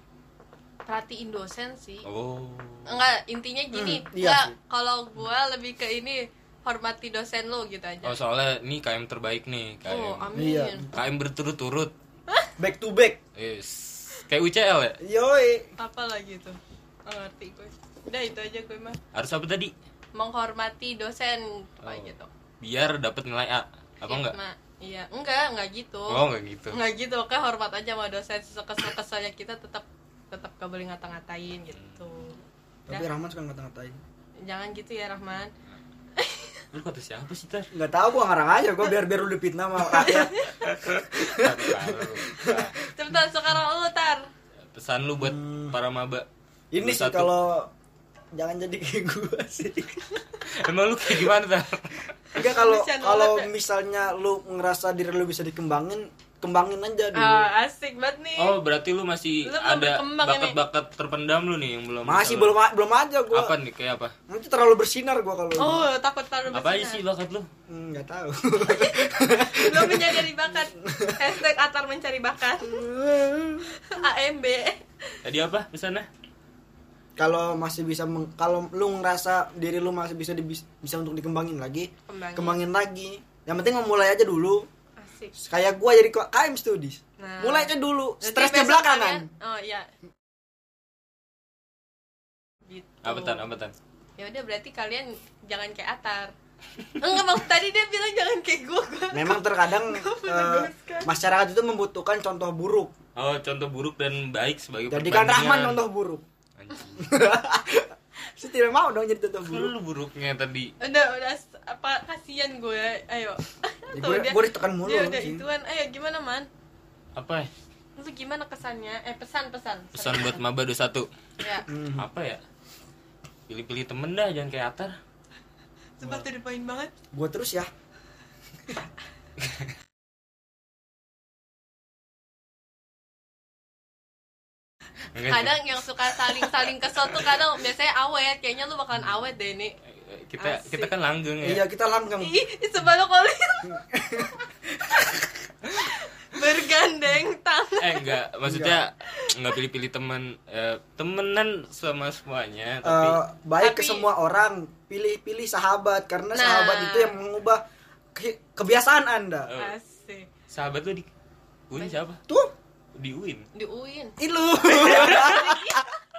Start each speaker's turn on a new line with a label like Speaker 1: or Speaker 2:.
Speaker 1: perhatiin dosen sih
Speaker 2: oh
Speaker 1: enggak intinya gini
Speaker 3: Hmm, iya
Speaker 1: enggak
Speaker 3: sih.
Speaker 1: kalau gua lebih ke ini hormati dosen lo gitu
Speaker 2: oh
Speaker 1: aja
Speaker 2: soalnya ini KM terbaik nih KM
Speaker 1: oh amin
Speaker 3: Iya.
Speaker 2: KM berturut-turut
Speaker 3: back to back.
Speaker 2: yes kayak UCL ya
Speaker 3: Yoi.
Speaker 1: apa lagi tuh Nggak ngerti gue udah itu aja gue mah
Speaker 2: harus apa tadi
Speaker 1: menghormati dosen apa
Speaker 2: Oh.
Speaker 1: gitu
Speaker 2: biar dapat nilai A apa
Speaker 1: Iya,
Speaker 2: enggak
Speaker 1: Ma. iya enggak enggak gitu
Speaker 2: oh enggak gitu
Speaker 1: enggak gitu oke hormat aja sama dosen kesel keselnya kita tetap tetap gak boleh ngata-ngatain gitu
Speaker 3: Tapi Rahman suka ngata-ngatain.
Speaker 1: jangan gitu ya Rahman
Speaker 2: lu kata siapa sih tar
Speaker 3: Enggak tahu gua ngarang aja gua biar biar lu dipitnah sama rakyat.
Speaker 2: Tar, tar, lu. Tar.
Speaker 1: cepetan sekarang oh, lu tar
Speaker 2: pesan lu buat para maba
Speaker 3: Hmm. Ini
Speaker 2: Nomor
Speaker 3: sih
Speaker 2: satu.
Speaker 3: kalau jangan jadi kayak gua sih.
Speaker 2: emang lu kayak gimana tar
Speaker 3: Enggak kalau
Speaker 1: Kasihan
Speaker 3: kalau
Speaker 1: banget ya.
Speaker 3: misalnya lu ngerasa diri lu bisa dikembangin, kembangin aja dulu.
Speaker 1: Ah, asik banget nih
Speaker 2: Iya. oh berarti lu masih
Speaker 1: Lu belum
Speaker 2: ada
Speaker 1: berkembang
Speaker 2: bakat-bakat terpendam lu nih yang belum
Speaker 3: Masih
Speaker 2: bisa lu-
Speaker 3: belum a- belum aja gua.
Speaker 2: apa nih kayak apa
Speaker 3: Nanti terlalu bersinar gua kalau.
Speaker 1: oh takut taruh
Speaker 2: apa aja sih bakat lu
Speaker 3: Hmm, Nggak tahu.
Speaker 1: belum menyadari bakat hashtag Atar mencari bakat AMB
Speaker 2: tadi apa pesannya
Speaker 3: kalau masih bisa meng- kalau lu ngerasa diri lu masih bisa di- bisa untuk dikembangin lagi,
Speaker 1: Kembangin.
Speaker 3: kembangin lagi. Yang penting memulai aja dulu.
Speaker 1: asik
Speaker 3: Kayak gua jadi ko- KM studies.
Speaker 1: Nah.
Speaker 3: Mulai aja dulu,
Speaker 1: Nanti
Speaker 3: stresnya
Speaker 1: besok
Speaker 3: belakangan.
Speaker 1: kalian- oh iya gitu
Speaker 2: apa tan apa tan
Speaker 1: ya udah berarti kalian jangan kayak Atar enggak mau tadi dia bilang jangan kayak gue gue
Speaker 3: Memang terkadang eh, masyarakat itu membutuhkan contoh buruk.
Speaker 2: oh contoh buruk dan baik sebagai
Speaker 3: Jadikan
Speaker 2: perbandingan.
Speaker 3: Rahman contoh buruk.
Speaker 2: anjing
Speaker 3: Saya tidak mau dong jadi tutup
Speaker 2: Kan
Speaker 3: buruk.
Speaker 2: lu buruknya tadi
Speaker 1: udah udah s- apa kasihan gue ayo
Speaker 3: Ya,
Speaker 1: Tuh,
Speaker 3: gue,
Speaker 1: dia-
Speaker 3: gue ditekan mulu
Speaker 1: dia
Speaker 3: sama
Speaker 1: udah
Speaker 3: sih.
Speaker 1: ituan ayo gimana man
Speaker 2: apa ya
Speaker 1: lu gimana kesannya eh pesan pesan
Speaker 2: pesan buat maba 21
Speaker 1: ya
Speaker 3: Hmm.
Speaker 2: apa ya pilih-pilih temen dah jangan kayak Atar
Speaker 1: sumpah tuh dipoin banget
Speaker 3: Gue terus ya.
Speaker 2: Enggak sih.
Speaker 1: kadang yang suka saling saling kesel tuh kadang biasanya awet kayaknya lu bakalan awet deh ini
Speaker 2: Eh, kita
Speaker 1: Asik.
Speaker 2: kita kan langgeng ya
Speaker 3: Iya, kita langgeng.
Speaker 1: ih sebab lu kalau bergandeng tangan
Speaker 2: eh enggak maksudnya enggak pilih-pilih teman eh, temenan sama semuanya tapi
Speaker 3: Eh, baik
Speaker 1: tapi-
Speaker 3: ke semua orang, pilih-pilih sahabat karena
Speaker 1: Nah.
Speaker 3: sahabat itu yang mengubah ke- kebiasaan Anda.
Speaker 2: eh,
Speaker 1: asik
Speaker 2: sahabat lu di Uin siapa
Speaker 3: Tuh,
Speaker 2: di Uin
Speaker 1: di UIN
Speaker 3: Ilu.
Speaker 2: Wira